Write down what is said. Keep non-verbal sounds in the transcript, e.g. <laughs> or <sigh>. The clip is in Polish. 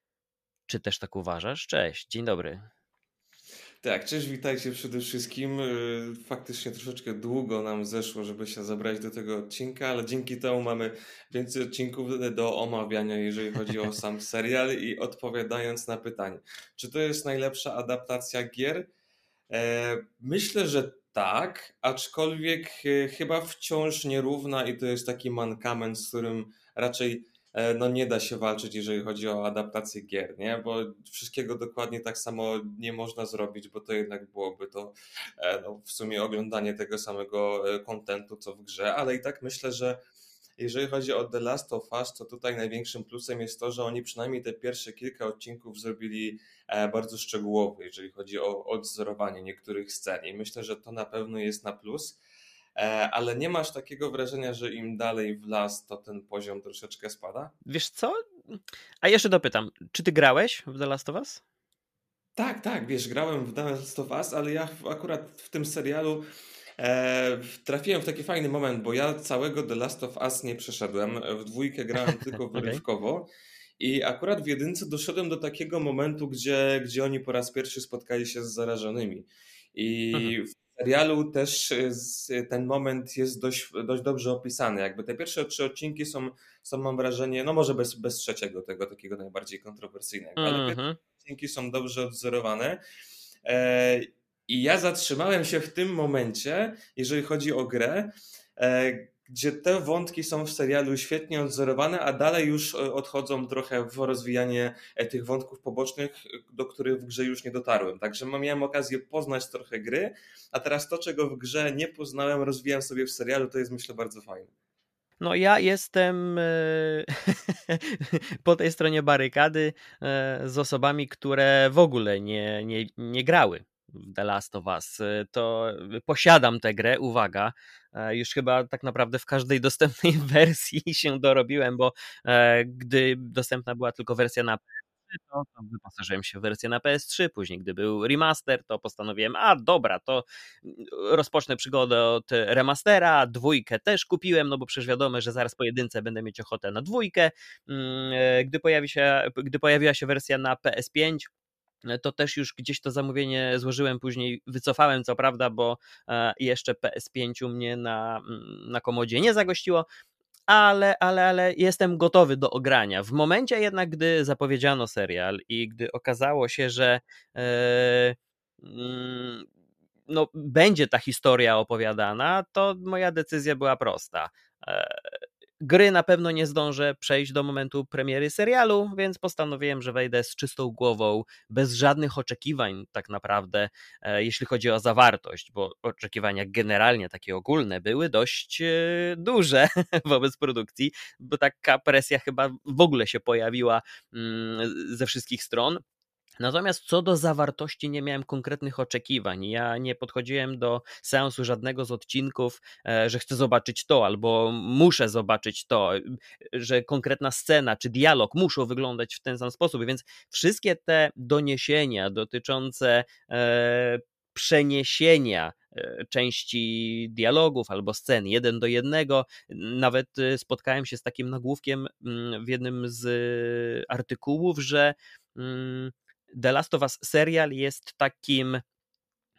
czy też tak uważasz? Cześć, dzień dobry. Tak, cześć, witajcie przede wszystkim. Y, faktycznie troszeczkę długo nam zeszło, żeby się zabrać do tego odcinka, ale dzięki temu mamy więcej odcinków do omawiania, jeżeli chodzi o sam <laughs> serial i odpowiadając na pytanie, czy to jest najlepsza adaptacja gier? E, myślę, że tak, aczkolwiek e, chyba wciąż nierówna i to jest taki mankament, z którym raczej no nie da się walczyć, jeżeli chodzi o adaptację gier, nie? Bo wszystkiego dokładnie tak samo nie można zrobić, bo to jednak byłoby to e, no, w sumie oglądanie tego samego e, kontentu, co w grze, ale i tak myślę, że jeżeli chodzi o The Last of Us, to tutaj największym plusem jest to, że oni przynajmniej te pierwsze kilka odcinków zrobili bardzo szczegółowo, jeżeli chodzi o odzorowanie niektórych scen i myślę, że to na pewno jest na plus. E, ale nie masz takiego wrażenia, że im dalej w las, to ten poziom troszeczkę spada? Wiesz co? A jeszcze dopytam, czy ty grałeś w The Last of Us? Tak, tak, wiesz, grałem w The Last of Us, ale ja akurat w tym serialu e, trafiłem w taki fajny moment, bo ja całego The Last of Us nie przeszedłem. W dwójkę grałem <laughs> tylko wyrywkowo. okay. I akurat w jedynce doszedłem do takiego momentu, gdzie, gdzie oni po raz pierwszy spotkali się z zarażonymi. I mhm serialu też y, ten moment jest dość, dość dobrze opisany. Jakby te pierwsze trzy odcinki są, są mam wrażenie, no może bez, bez trzeciego, tego takiego najbardziej kontrowersyjnego, ale mm -hmm. odcinki są dobrze odzorowane. E, I ja zatrzymałem się w tym momencie, jeżeli chodzi o grę, e, gdzie te wątki są w serialu świetnie odzorowane, a dalej już e, odchodzą trochę w rozwijanie e, tych wątków pobocznych, do których w grze już nie dotarłem. Także miałem okazję poznać trochę gry, a teraz to, czego w grze nie poznałem, rozwijam sobie w serialu, to jest myślę bardzo fajne. No ja jestem e, <laughs> po tej stronie barykady z osobami, które w ogóle nie, nie, nie grały w The Last of Us, y, to posiadam tę grę, uwaga, e, już chyba tak naprawdę w każdej <laughs> dostępnej wersji się dorobiłem, bo e, gdy dostępna była tylko wersja na PS3, to, to wyposażyłem się w wersję na PS3, później gdy był remaster, to postanowiłem, a dobra, to rozpocznę przygodę od remastera, dwójkę też kupiłem, no bo przecież wiadomo, że zaraz po jedynce będę mieć ochotę na dwójkę, mm, e, gdy, pojawi się, gdy pojawiła się wersja na PS5, E, to też już gdzieś to zamówienie złożyłem, później wycofałem, co prawda, bo e, jeszcze PS5 mnie na, mm, na komodzie nie zagościło, ale, ale, ale jestem gotowy do ogrania. W momencie jednak, gdy zapowiedziano serial i gdy okazało się, że e, mm, no, będzie ta historia opowiadana, to moja decyzja była prosta. Gry na pewno nie zdążę przejść do momentu premiery serialu, więc postanowiłem, że wejdę z czystą głową, bez żadnych oczekiwań, tak naprawdę, e, jeśli chodzi o zawartość, bo oczekiwania generalnie takie ogólne były dość e, duże <laughs> wobec produkcji, bo taka presja chyba w ogóle się pojawiła mm, ze wszystkich stron. Natomiast co do zawartości nie miałem konkretnych oczekiwań. Ja nie podchodziłem do seansu żadnego z odcinków, e, że chcę zobaczyć to albo muszę zobaczyć to, że konkretna scena czy dialog muszą wyglądać w ten sam sposób. Więc wszystkie te doniesienia dotyczące e, przeniesienia e, części dialogów albo scen jeden do jednego. Nawet spotkałem się z takim nagłówkiem mm, w jednym z artykułów, że mm, The Last of Us serial jest takim,